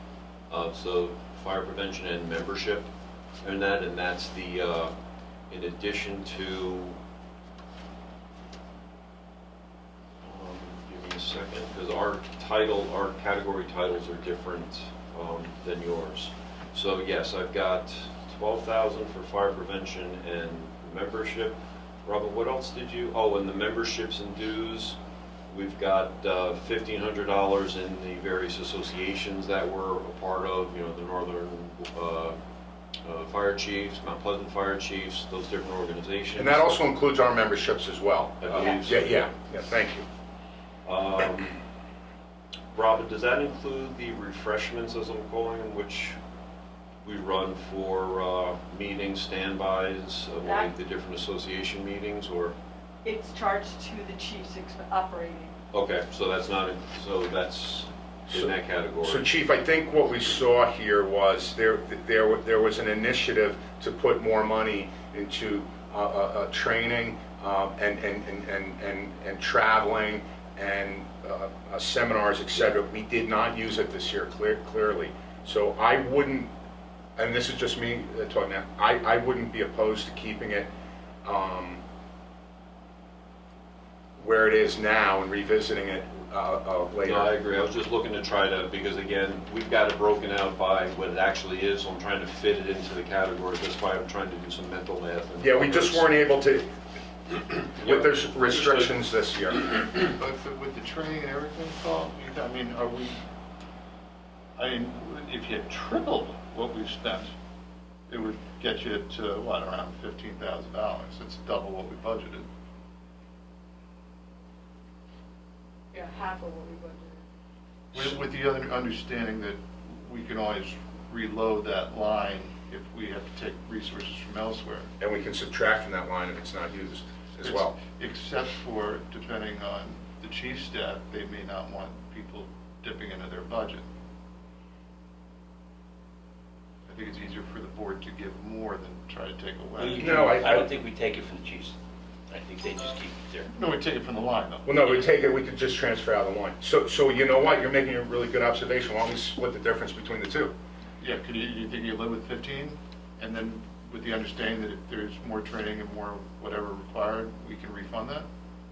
uh, so fire prevention and membership and that, and that's the, uh, in addition to, um, give me a second, because our title, our category titles are different um, than yours. So yes, I've got 12,000 for fire prevention and membership. Robert, what else did you, oh, and the memberships and dues, we've got uh, $1,500 in the various associations that we're a part of, you know, the Northern uh, uh, Fire Chiefs, Mount Pleasant Fire Chiefs, those different organizations. And that also includes our memberships as well. I believe so. Yeah, yeah, yeah, thank you. Um, Robin, does that include the refreshments, as I'm calling them, which we run for uh, meetings, standbys, uh, like the different association meetings, or? It's charged to the chief's exp- operating. Okay, so that's not, in- so that's in that So category? Chief, I think what we saw here was there, there, wa- there was an initiative to put more money into, uh, uh, uh, training, um, and, and, and, and, and, and traveling and, uh, uh, seminars, et cetera. We did not use it this year, clear, clearly. So I wouldn't, and this is just me uh, talking now, I, I wouldn't be opposed to keeping it, um, where it is now and revisiting it, uh, uh, later. No, I agree, I was just looking to try to, because again, we've got it broken out by what it actually is, so I'm trying to fit it into the categories, that's why I'm trying to do some mental math. and- Yeah, we just weren't able to, Yeah. with those restrictions this year. But for- with the training and everything, Paul, you- I mean, are we, I mean, if you tripled what we've spent, it would get you to, what, around fifteen thousand dollars? It's double what we budgeted. Yeah, half of what we budgeted. With, with the other understanding that we can always reload that line if we have to take resources from elsewhere. And we can subtract from that line if it's not used as well. Except for, depending on the chief's staff, they may not want people dipping into their budget. I think it's easier for the board to give more than try to take away. No, I- I don't think we take it from the chiefs. I think they just keep it there. No, we take it from the line, though. Well, no, we take it, we could just transfer out of the line. So, so you know what, you're making a really good observation, why don't we split the difference between the two? Yeah, could you, you think you live with fifteen, and then with the understanding that if there's more training and more whatever required, we can refund that?